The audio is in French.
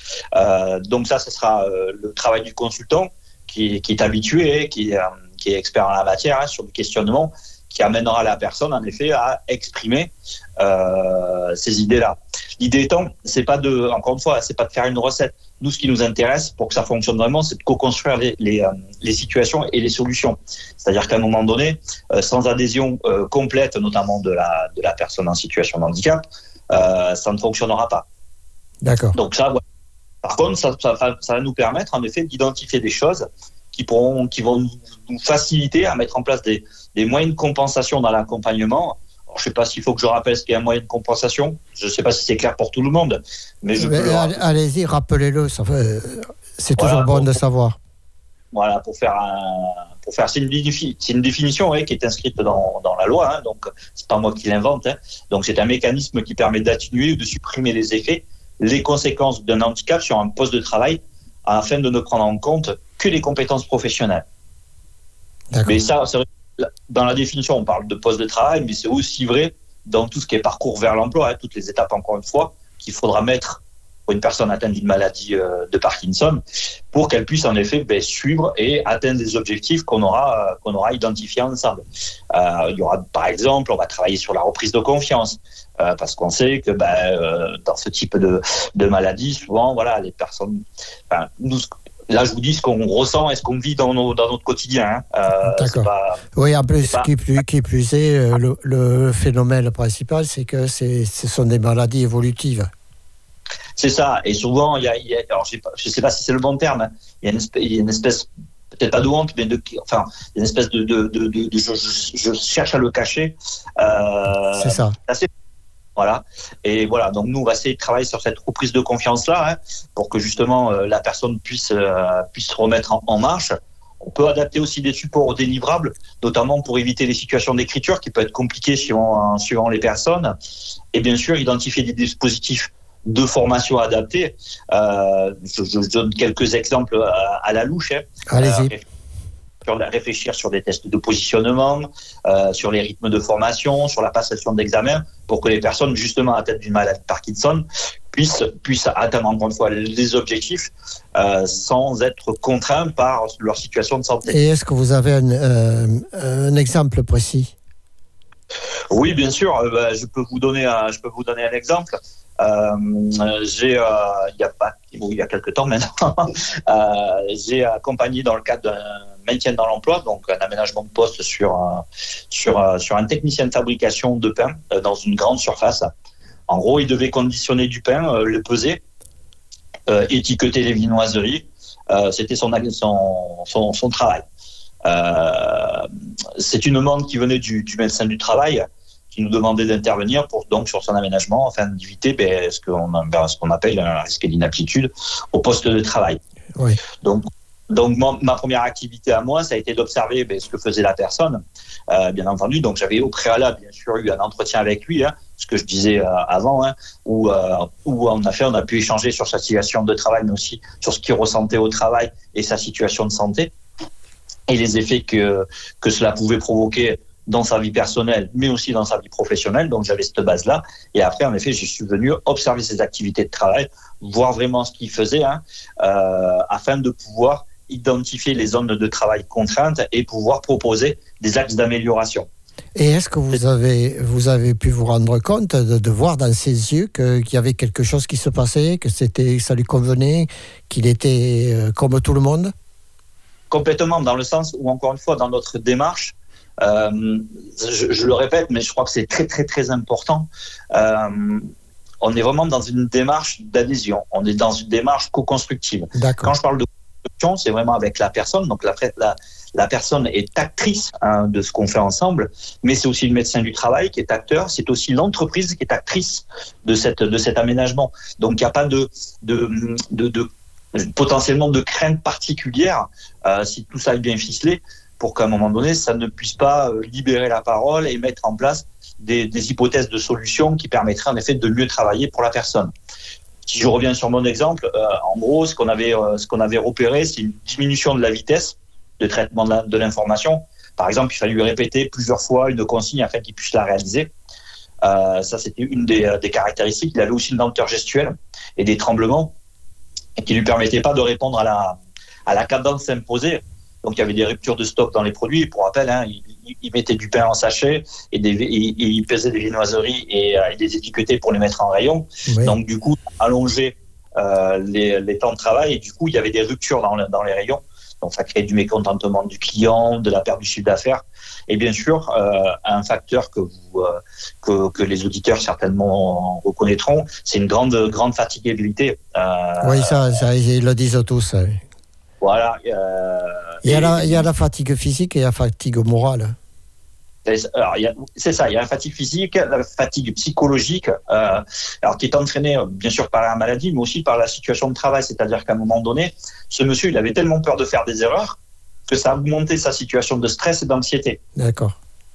donc ça, ce sera le travail du consultant qui, est habitué, qui, qui est expert en la matière hein, sur le questionnement qui amènera la personne en effet à exprimer euh, ces idées-là. L'idée étant, c'est pas de, encore une fois, c'est pas de faire une recette. Nous, ce qui nous intéresse pour que ça fonctionne vraiment, c'est de co-construire les, les, euh, les, situations et les solutions. C'est-à-dire qu'à un moment donné, euh, sans adhésion complète, notamment de la, de la personne en situation de handicap, euh, ça ne fonctionnera pas. D'accord. Donc ça, par contre, ça, ça, ça, va nous permettre en effet d'identifier des choses qui pourront, qui vont nous faciliter à mettre en place des, des moyens de compensation dans l'accompagnement. Je ne sais pas s'il faut que je rappelle ce qu'est un moyen de compensation. Je ne sais pas si c'est clair pour tout le monde. Mais je Allez-y, rappelez-le. C'est toujours bon de savoir. Voilà, pour faire un, pour faire, c'est une, une, définition qui est inscrite dans, dans la loi, hein, donc c'est pas moi qui l'invente. Hein. Donc c'est un mécanisme qui permet d'atténuer ou de supprimer les effets, les conséquences d'un handicap sur un poste de travail, afin de ne prendre en compte que les compétences professionnelles. Mais ça, c'est dans la définition, on parle de poste de travail, mais c'est aussi vrai dans tout ce qui est parcours vers l'emploi, hein, toutes les étapes, encore une fois, qu'il faudra mettre pour une personne atteinte d'une maladie euh, de Parkinson, pour qu'elle puisse en effet ben, suivre et atteindre des objectifs qu'on aura, euh, qu'on aura identifiés ensemble. Euh, il y aura, par exemple, on va travailler sur la reprise de confiance, parce qu'on sait que ben, dans ce type de, de maladie, souvent, voilà, les personnes, enfin, nous, Là, je vous dis ce qu'on ressent et ce qu'on vit dans, nos, dans notre quotidien. Hein. Euh, D'accord. Oui, en plus, qui, plus, qui plus est, euh, le, phénomène principal, c'est que ce sont des maladies évolutives. C'est ça. Et souvent, il y a, alors je ne sais pas si c'est le bon terme, hein. il, y a une espèce, peut-être pas de honte, mais de, enfin, une espèce de, de, de, je, cherche à le cacher. Euh, c'est ça. Voilà. Et voilà, donc nous, on va essayer de travailler sur cette reprise de confiance-là, hein, pour que justement euh, la personne puisse, euh, puisse se remettre en, marche. On peut adapter aussi des supports délivrables, notamment pour éviter les situations d'écriture qui peuvent être compliquées suivant, suivant les personnes. Et bien sûr, identifier des dispositifs de formation adaptés. Euh, je, donne quelques exemples à, la louche. Hein. Allez-y. Sur la- réfléchir sur des tests de positionnement, euh, sur les rythmes de formation, sur la passation d'examen, pour que les personnes justement atteintes d'une maladie de Parkinson puissent, puissent atteindre encore une fois les objectifs euh, sans être contraints par leur situation de santé. Et est-ce que vous avez un, euh, un exemple précis? Oui, bien sûr. bah, je peux vous donner un, je peux vous donner un exemple. Euh, j'ai, euh, il y a pas, il y a quelques temps maintenant, euh, j'ai accompagné dans le cadre d'un maintien dans l'emploi, donc un aménagement de poste sur un, sur un- sur un technicien de fabrication de pain euh, dans une grande surface. En gros, il devait conditionner du pain, euh, le peser, euh, étiqueter les viennoiseries. Euh, C'était son, son, son, son travail. Euh, c'est une demande qui venait du, du médecin du travail qui nous demandait d'intervenir pour donc sur son aménagement afin d'éviter ben, ce qu'on ben, qu'on appelle un risque d'inaptitude au poste de travail. Oui. Donc donc ma, première activité à moi, ça a été d'observer ben, ce que faisait la personne, euh, bien entendu. Donc j'avais au préalable bien sûr eu un entretien avec lui, hein, ce que je disais euh, avant, hein, où, euh, où on a pu échanger sur sa situation de travail, mais aussi sur ce qu'il ressentait au travail et sa situation de santé et les effets que que cela pouvait provoquer dans sa vie personnelle, mais aussi dans sa vie professionnelle. Donc j'avais cette base-là. Et après, en effet, je suis venu observer ses activités de travail, voir vraiment ce qu'il faisait, hein, euh, afin de pouvoir identifier les zones de travail contraintes et pouvoir proposer des axes d'amélioration. Et est-ce que vous avez, vous avez pu vous rendre compte de, de voir dans ses yeux qu'il y avait quelque chose qui se passait, que c'était, ça lui convenait, qu'il était euh, comme tout le monde? Complètement dans le sens où, encore une fois, dans notre démarche, euh, je, je le répète, mais je crois que c'est très, très, très important. Euh, on est vraiment dans une démarche d'adhésion. On est dans une démarche co-constructive. Quand je parle de c'est vraiment avec la personne. Donc, la, personne est actrice hein, de ce qu'on fait ensemble, mais c'est aussi le médecin du travail qui est acteur. C'est aussi l'entreprise qui est actrice de, cette, de cet aménagement. Donc, il n'y a pas de, de, de, de potentiellement de crainte particulière euh, si tout ça est bien ficelé pour qu'à un moment donné ça ne puisse pas euh, libérer la parole et mettre en place des, des, hypothèses de solutions qui permettraient en effet de mieux travailler pour la personne. Si je reviens sur mon exemple, euh, en gros ce qu'on avait euh, ce qu'on avait repéré c'est une diminution de la vitesse de traitement de l'information. Par exemple, il fallait lui répéter plusieurs fois une consigne afin qu'il puisse la réaliser. Euh, ça, c'était une des, caractéristiques. Il avait aussi une lenteur gestuelle et des tremblements qui lui permettaient pas de répondre à la, à la cadence imposée. Donc il y avait des ruptures de stock dans les produits. Pour rappel, hein, il, il, mettait du pain en sachet et, des, il, il pesait des viennoiseries et euh, il les étiquetait pour les mettre en rayon. Oui. Donc du coup, allonger euh, les, les, temps de travail et du coup, il y avait des ruptures dans, dans les rayons. Donc ça crée du mécontentement du client, de la perte du chiffre d'affaires. Et bien sûr, euh, un facteur que, vous, euh, que, que, les auditeurs certainement reconnaîtront, c'est une grande, grande fatigabilité. Euh, oui, ça, ça, ils le disent tous. Voilà. euh, il, y a la, il y a la fatigue physique et la fatigue morale. C'est ça, il y a la fatigue physique, la fatigue psychologique, euh, alors qui est entraînée bien sûr par la maladie, mais aussi par la situation de travail. C'est-à-dire qu'à un moment donné, ce monsieur, il avait tellement peur de faire des erreurs que ça a augmenté sa situation de stress et d'anxiété. D'accord.